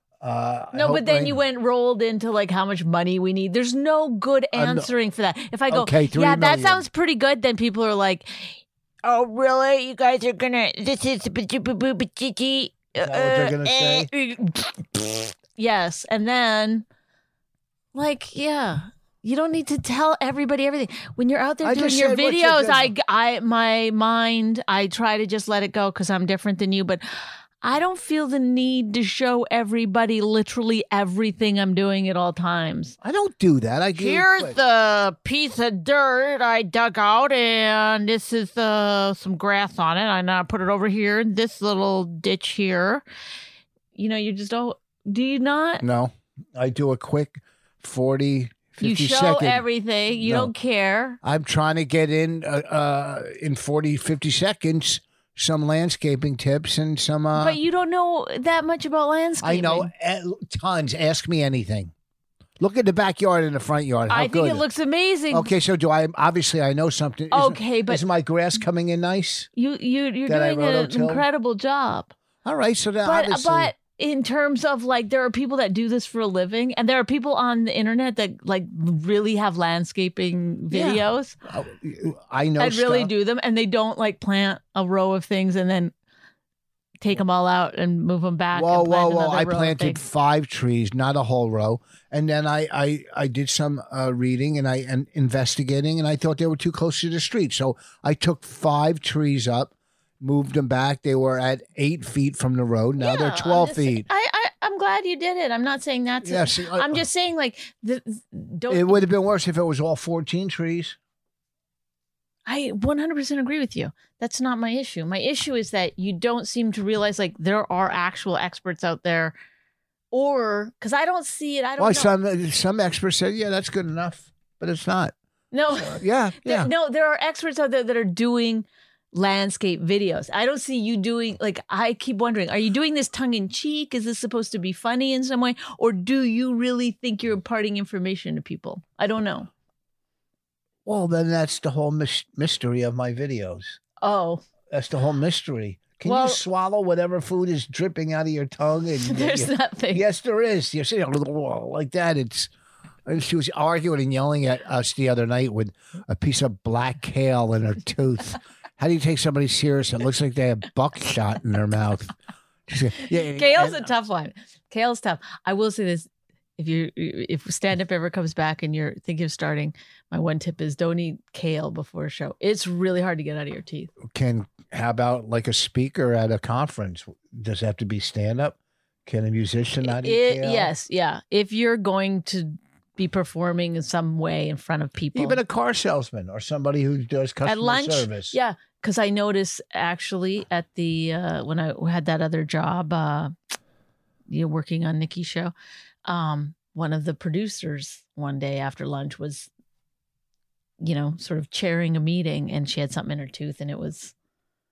Uh, I no, hope but then my- you went rolled into like how much money we need. There's no good I'm not- answering for that. If I go, Uh, Okay, three yeah, that million. sounds pretty good, then people are like, oh, really? You guys are gonna, this is, is that what they're gonna say? uh, Yes. And then, like, yeah. You don't need to tell everybody everything. When you're out there I doing just your said what you're videos, I, gonna- I, my mind, I try to just let it go because I'm different than you. But I don't feel the need to show everybody literally everything I'm doing at all times. I don't do that. I give Here's quick. the piece of dirt I dug out, and this is uh, some grass on it. And I put it over here in this little ditch here. You know, you just don't. Do you not? no. I do a quick 40, 50 You show second. everything. You No. don't care. I'm trying to get in uh, uh, in 40, 50 seconds some landscaping tips and some. Uh, but you don't know that much about I landscaping. know eh, tons. Ask me anything. Look at the backyard and the front yard. How I good think it looks amazing. Okay, so do I? Obviously, I know something. Isn't- Okay, but- is my grass coming in nice? You you you're That I doing wrote an until- incredible job. All right, so that but obviously, but in terms of like there are people that do this for a living and there are people on the internet that like really have landscaping Yeah. videos oh, I know. that really stuff. do them and they don't like plant a row of things and then take them all out and move them back Whoa, and plant whoa, whoa! another I row of planted things. five trees, not a whole row, and then I I I did some uh, reading and I and investigating, and I thought they were too close to the street, so I took five trees up, moved them back. They were at eight feet from the road. Now Yeah, they're I'm twelve just- feet. I, I i'm glad you did it i'm not saying that's Yeah, see, I- uh, i'm just saying like the, don't It would have been worse if it was all fourteen trees. I 100% agree with you. That's not my issue. My issue is that you don't seem to realize like there are actual experts out there or cuz I don't see it. I don't Why know. some some experts said, yeah, that's good enough, but it's not. no. Yeah, There- yeah. No, there are experts out there that are doing landscape videos. I don't see you doing like I keep wondering, are you doing this tongue in cheek? Is this supposed to be funny in some way or do you really think you're imparting information to people? I don't know. Well, then that's the whole mys- mystery of my videos. Oh, That's the whole mystery. Can Well- you swallow whatever food is dripping out of your tongue? And there's nothing. yes, there is. You're sitting like that. It's and she was arguing and yelling at us the other night with a piece of black kale in her tooth. How do you take somebody serious? It looks like they have buckshot in their mouth. She said, yeah, Kale's and- a tough one. Kale's tough. I will say this: if you if stand up ever comes back and you're thinking of starting, my one tip is don't eat kale before a show. It's really hard to get out of your teeth. can how about like a speaker at a conference? Does it have to be stand up? Can a musician not eat It- kale? yes, yeah. If you're going to be performing in some way in front of people, Even a car salesman or somebody who does customer at lunch, service. yeah. Because I notice actually at the uh, when I had that other job, uh, you know, working on Nikki's show, um, one of the producers one day after lunch was, you know, sort of chairing a meeting, and she had something in her tooth, and it was